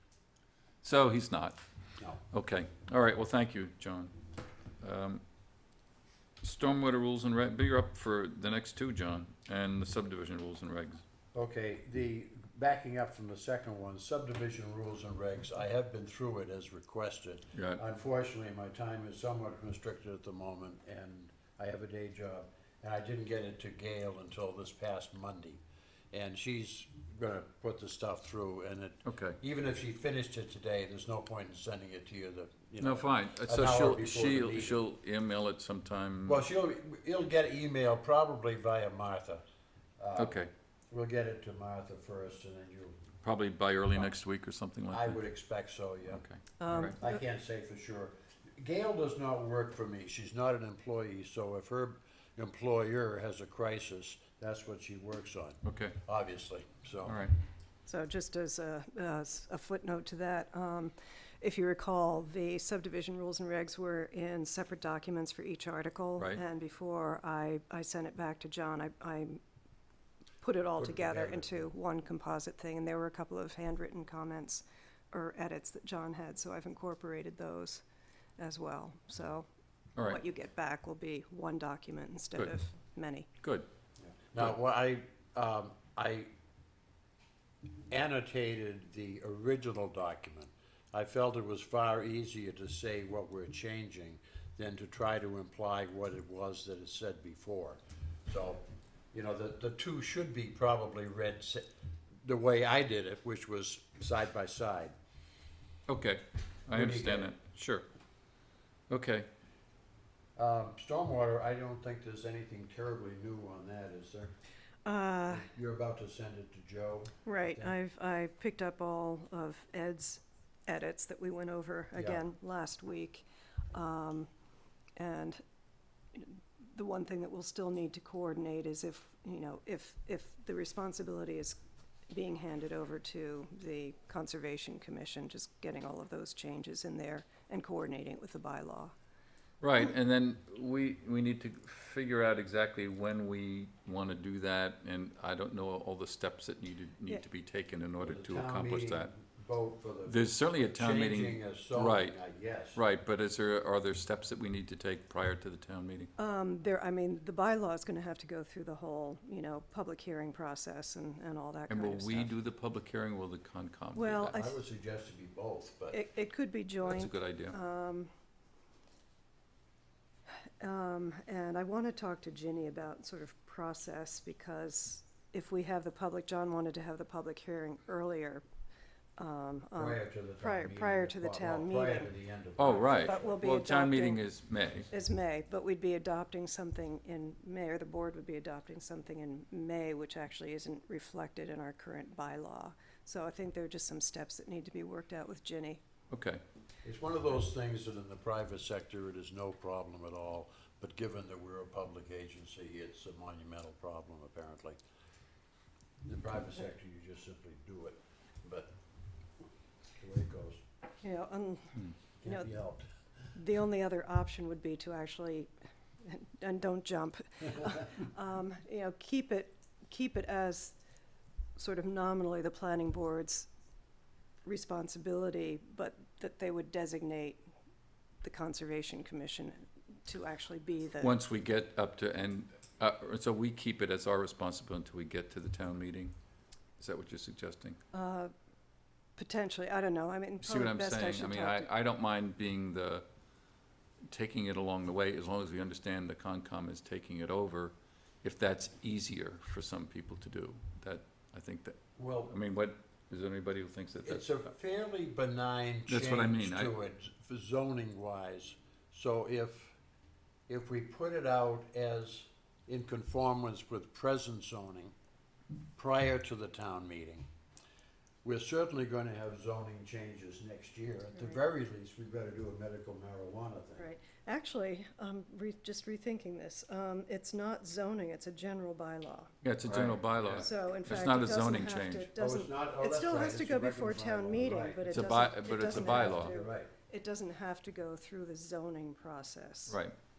So he's not. no. Okay, all right, well, thank you, John. Um, Stormwater rules and reg, you're up for the next two, John, and the subdivision rules and regs. Okay, the, backing up from the second one, subdivision rules and regs, I have been through it as requested. Yeah. Unfortunately, my time is somewhat constricted at the moment, and I have a day job, and I didn't get it to Gail until this past Monday. And she's gonna put the stuff through, and it, Okay. even if she finished it today, there's no point in sending it to you, the, you know. No, fine, an so hour before she'll, the she'll, meeting. she'll email it sometime, Well, she'll, it'll get email probably via Martha. okay, We'll get it to Martha first, and then you, probably by early next week or something like Uh, I that. would expect so, yeah. Okay, all right, I can't say for sure. Gail does not work for me. She's not an employee, so if her employer has a crisis, that's what she works on, okay, obviously, so. all right, So just as a, as a footnote to that, um, if you recall, the subdivision rules and regs were in separate documents for each article. Right. And before I, I sent it back to John, I, I put it all Put it together together. into one composite thing. And there were a couple of handwritten comments or edits that John had, so I've incorporated those as well. So all what right, you get back will be one document instead Good. of many. good, Now, what I, um, I annotated the original document. I felt it was far easier to say what we're changing than to try to imply what it was that it said before. So, you know, the, the two should be probably read se- the way I did it, which was side by side. okay, I When you understand get that, sure. Okay, Um, stormwater, I don't think there's anything terribly new on that, is there? Uh, You're about to send it to Joe. Right, Okay. I've, I picked up all of Ed's edits that we went over Yeah. again last week. Um, And the one thing that we'll still need to coordinate is if, you know, if, if the responsibility is being handed over to the Conservation Commission, just getting all of those changes in there and coordinating it with the bylaw. Right, and then we, we need to figure out exactly when we wanna do that, and I don't know all the steps that need to, Yeah. need to be taken in order The to town accomplish meeting that. Vote for the. There's certainly a town Changing meeting, a song, right, I guess. right, but is there, are there steps that we need to take prior to the town meeting? Um, There, I mean, the bylaw is gonna have to go through the whole, you know, public hearing process and, and all that And kind will of stuff. we do the public hearing, will the Concom do Well, that? I would suggest to be both, but It, it could be That's a joint, good idea. uh, um, and I wanna talk to Ginny about sort of process, because if we have the public, John wanted to have the public hearing earlier, um, on- prior to the town prior- meeting. prior if to the not- town well, Prior to meeting. the end of. Oh, right, But we'll be well, town meeting adopting- is May, is May, but we'd be adopting something in May, or the board would be adopting something in May, which actually isn't reflected in our current bylaw. So I think there are just some steps that need to be worked out with Ginny. okay, It's one of those things that in the private sector, it is no problem at all, but given that we're a public agency, it's a monumental problem apparently. In the private sector, you just simply do it, but the way it goes, You know, un- can't No. be helped. The only other option would be to actually, and don't jump, um, you know, keep it, keep it as sort of nominally the planning board's responsibility, but that they would designate the Conservation Commission to actually be the, once we get up to, and, uh, so we keep it as our responsibility until we get to the town meeting? Is that what you're suggesting? uh, potentially, I don't know, I mean, See what probably I'm Oh, best I saying? I should mean, talk to. I, I don't mind being the, taking it along the way, as long as we understand the Concom is taking it over, if that's easier for some people to do, that, I think that, Well, I mean, what, is there anybody who thinks that It's that's? a fairly benign change That's what I mean, I- to it, zoning wise. So if, if we put it out as in conformance with present zoning prior to the town meeting, we're certainly gonna have zoning changes next year. At the very least, we better do a medical marijuana thing. Right, actually, I'm re, just rethinking this, um, it's not zoning, it's a general bylaw. Yeah, it's a general bylaw. So in It's fact, it not a doesn't zoning have to, change. it doesn't, not- oh, it that's still right, has to it's a go regular before town bylaw, meeting, right. but it It's a doesn't, by- it but it's a doesn't have bylaw. to- You're right. It doesn't have to go through the zoning process. Right,